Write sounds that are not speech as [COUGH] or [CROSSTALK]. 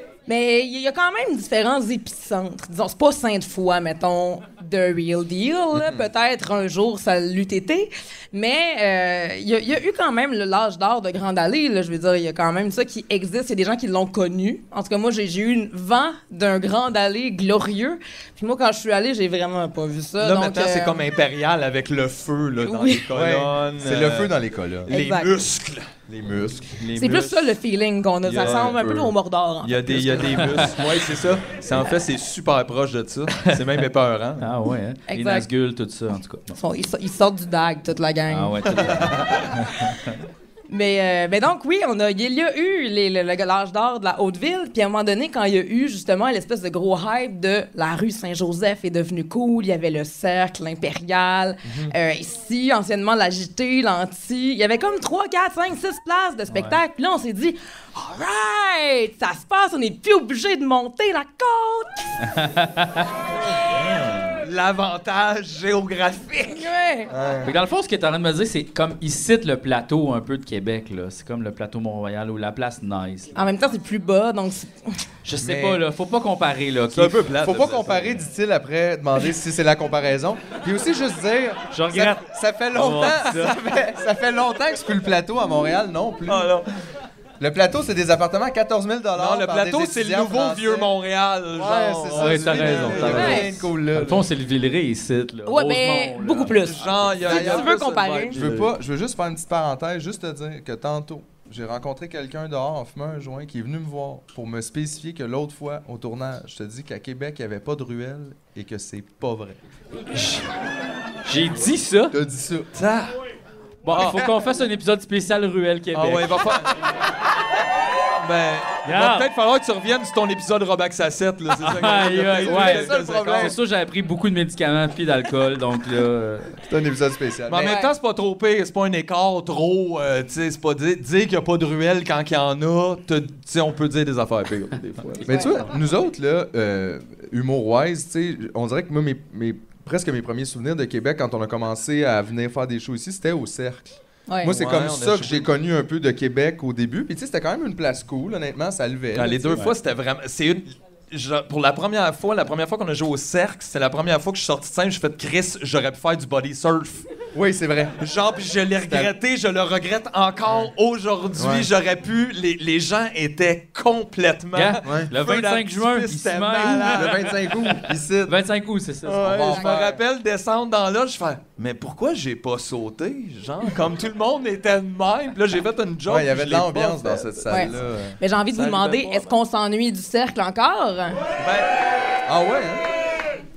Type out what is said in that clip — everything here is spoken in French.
Mais il y a quand même différents épicentres. Disons, c'est pas Sainte-Foy, mettons, The Real Deal. là. Peut-être un jour, ça l'eût été. Mais euh, il y, a- il y a eu quand même le l'âge d'or de Grande Allée. là. Je veux dire, il y a quand même ça qui existe. Il y a des gens qui l'ont connu. En tout cas, moi, j'ai j'ai eu une vent d'un Grande Allée glorieux. Puis moi, quand je suis allée, j'ai vraiment pas vu ça. Là, Donc, maintenant, c'est euh, comme impérial avec le feu là, dans Oui. les colonnes. C'est le euh, feu dans les colonnes. les Exact. muscles. Les muscles. Les C'est plus muscles. ça le feeling qu'on a. Il y a Ça ressemble un peu un- au Mordor. en Il y a des, il y a des muscles. Oui, c'est ça. C'est- en fait, c'est super proche de ça. C'est même épeurant. Ah ouais, hein? Les Exact. Nazgûl, tout ça, en tout cas. Bon. Ils, sont- ils so- ils sortent du dag, toute la gang. Ah ouais, tout ça. Mais, euh, mais donc, oui, on a, il y a eu les- le, le- l'âge d'or de la Haute-Ville. Puis à un moment donné, quand il y a eu justement l'espèce de gros hype de la rue Saint-Joseph est devenue cool, il y avait le cercle, l'impérial, Mhm. euh, ici, anciennement l'agité, l'anti. Il y avait comme 3, 4, 5, 6 places de spectacle. Puis là, on s'est dit, alright, ça se passe, on n'est plus obligé de monter la côte. [LAUGHS] L'avantage géographique. Ouais. Fait que dans le fond, ce que tu en train de me dire, c'est comme ici, le plateau un peu de Québec, là. C'est comme le plateau Mont-Royal ou la place Nice. là. En même temps, c'est plus bas, donc c'est- Je sais Mais- pas, là. Faut pas comparer, là. C'est un ok? peu plat. Faut pas comparer, dit-il, après demander si c'est la comparaison. Puis aussi juste dire. Je Ça, regrette. ça fait longtemps. Oh, ça. fait, ça fait longtemps que c'est plus le plateau à Montréal non plus. Ah, non. Le plateau, c'est des appartements à 14 000 non, le plateau, c'est le nouveau vieux Montréal. Ouais, genre. c'est ça. Ouais, tu t'as vis dans- raison, t'as Ouais, raison. cool, là. Dans le fond, c'est le Villeray ici, là. Ouais, mais Rosemont, là. beaucoup plus. Genre, il y a- Si il y a tu un veux peu ça de comparer. vibe. Je veux pas, je veux juste faire une petite parenthèse, juste te dire que tantôt, j'ai rencontré quelqu'un dehors en fumant un joint qui est venu me voir pour me spécifier que l'autre fois au tournage, je te dis qu'à Québec, il n'y avait pas de ruelle et que c'est pas vrai. J'ai dit ça. T'as dit ça. Ça. Ah Bon, faut qu'on fasse un épisode spécial Ruelle Québec. Ah ouais, il va faire. [LAUGHS] ben, Il va peut-être falloir que tu reviennes sur ton épisode Robax à 7, là. C'est ça que- [LAUGHS] Ah, Aïe, aïe, ouais. C'est ça le ben. problème. C'est sûr, j'avais pris beaucoup de médicaments puis d'alcool, donc là. euh, C'est un épisode spécial. Mais en Mais- même temps, c'est pas trop pire, c'est pas un écart trop. euh, tu sais, c'est pas dire, dire qu'il n'y a pas de ruelle quand il y en a. te- Tu sais, on peut dire des affaires pires, des fois. [LAUGHS] Mais tu vois, nous autres, là, euh, humour-wise, tu sais, on dirait que moi, mes, mes- presque mes premiers souvenirs de Québec, quand on a commencé à venir faire des shows ici, c'était au cercle. Ouais. Moi, c'est Ouais, comme on a ça que joué. j'ai connu un peu de Québec au début. Puis, tu sais, c'était quand même une place cool, honnêtement, ça levait. Dans là, Ah, les tu deux sais. fois, c'était vraiment. C'est une. je- pour la première fois, la première fois qu'on a joué au cercle, c'est la première fois que je suis sorti de scène, j'ai fait Chris, j'aurais pu faire du body surf. Oui, c'est vrai. Genre, puis je l'ai regretté, je le regrette encore aujourd'hui. Ouais. J'aurais pu. Les, les gens étaient complètement. gars, Ouais. le Ben, Feu 25 juin, d'artifice, ici c'était même. malade. Ah. Le 25 août, ici. 25 août, c'est ça. Ouais, va en je me faire. rappelle descendre dans là, je fais mais pourquoi j'ai pas sauté genre comme tout le monde était de même, Puis là j'ai fait une joke. Ouais, il y avait je de l'ai pas l'ambiance dans faite. cette salle-là. Mais j'ai envie de Ça vous demander, arrivait pas, est-ce qu'on s'ennuie du cercle encore? Ben, Ah ouais, hein?